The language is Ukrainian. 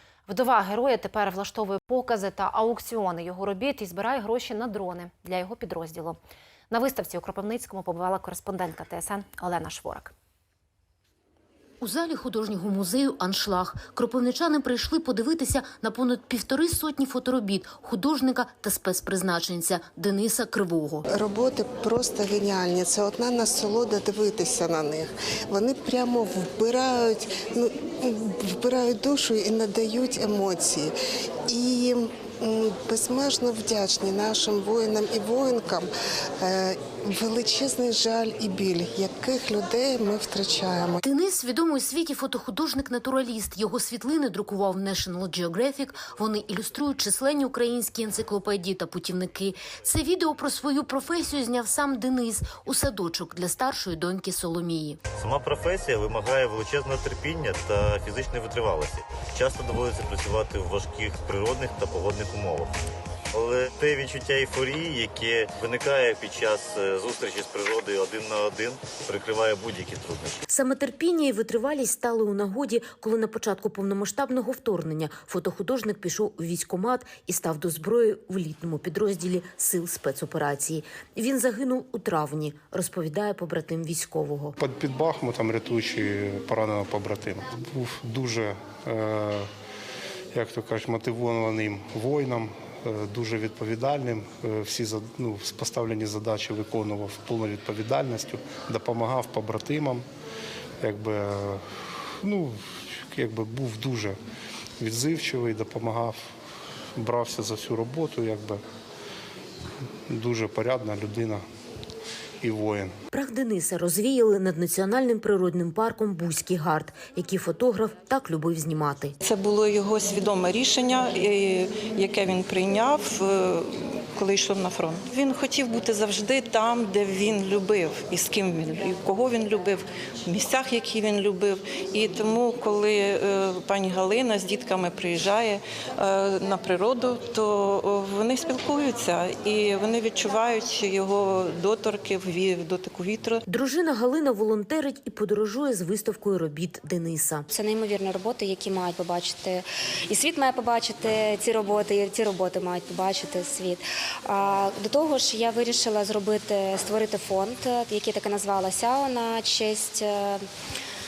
Вдова героя тепер влаштовує покази та аукціони його робіт і збирає гроші на дрони для його підрозділу. На виставці у Кропивницькому побувала кореспондентка ТСН Олена Шворак. У залі художнього музею «Аншлаг» кропивничани прийшли подивитися на понад півтори сотні фоторобіт художника та спецпризначенця Дениса Кривого. Роботи просто геніальні. Це одна насолода дивитися на них. Вони прямо вбирають, ну вбирають душу і надають емоції. І безмежно вдячні нашим воїнам і воїнкам. Е, Величезний жаль і біль, яких людей ми втрачаємо. Денис – відомий у світі фотохудожник-натураліст. Його світлини друкував National Geographic. Вони ілюструють численні українські енциклопедії та путівники. Це відео про свою професію зняв сам Денис у садочок для старшої доньки Соломії. Сама професія вимагає величезного терпіння та фізичної витривалості. Часто доводиться працювати в важких природних та погодних умовах. Але те відчуття ейфорії, яке виникає під час е, зустрічі з природою один на один, перекриває будь-які труднощі. Саме терпіння і витривалість стали у нагоді, коли на початку повномасштабного вторгнення фотохудожник пішов у військкомат і став до зброї в літному підрозділі сил спецоперації. Він загинув у травні, розповідає побратим військового. Під, під Бахмутом рятуючи пораненого побратима. Був дуже, е, як то кажуть, мотивованим воїном, е, дуже відповідальним. Е, всі ну, поставлені задачі виконував повною відповідальністю, допомагав побратимам. Якби, е, ну, якби був дуже відзивчивий, допомагав, брався за всю роботу, якби дуже порядна людина і воїн. Прах Дениса розвіяли над національним природним парком Бузький гард, який фотограф так любив знімати. Це було його свідоме рішення, яке він прийняв, е, коли йшов на фронт. Він хотів бути завжди там, де він любив, і з ким він і кого він любив, в місцях, які він любив. І тому, коли е, пані Галина з дітками приїжджає е, на природу, то вони спілкуються і вони відчувають його доторки, ві- дотику вітру. Дружина Галина волонтерить і подорожує з виставкою робіт Дениса. Це неймовірні роботи, які мають побачити. І світ має побачити ці роботи, і ці роботи мають побачити світ. До того ж, я вирішила зробити створити фонд, який так і назвала СЯО на честь. е,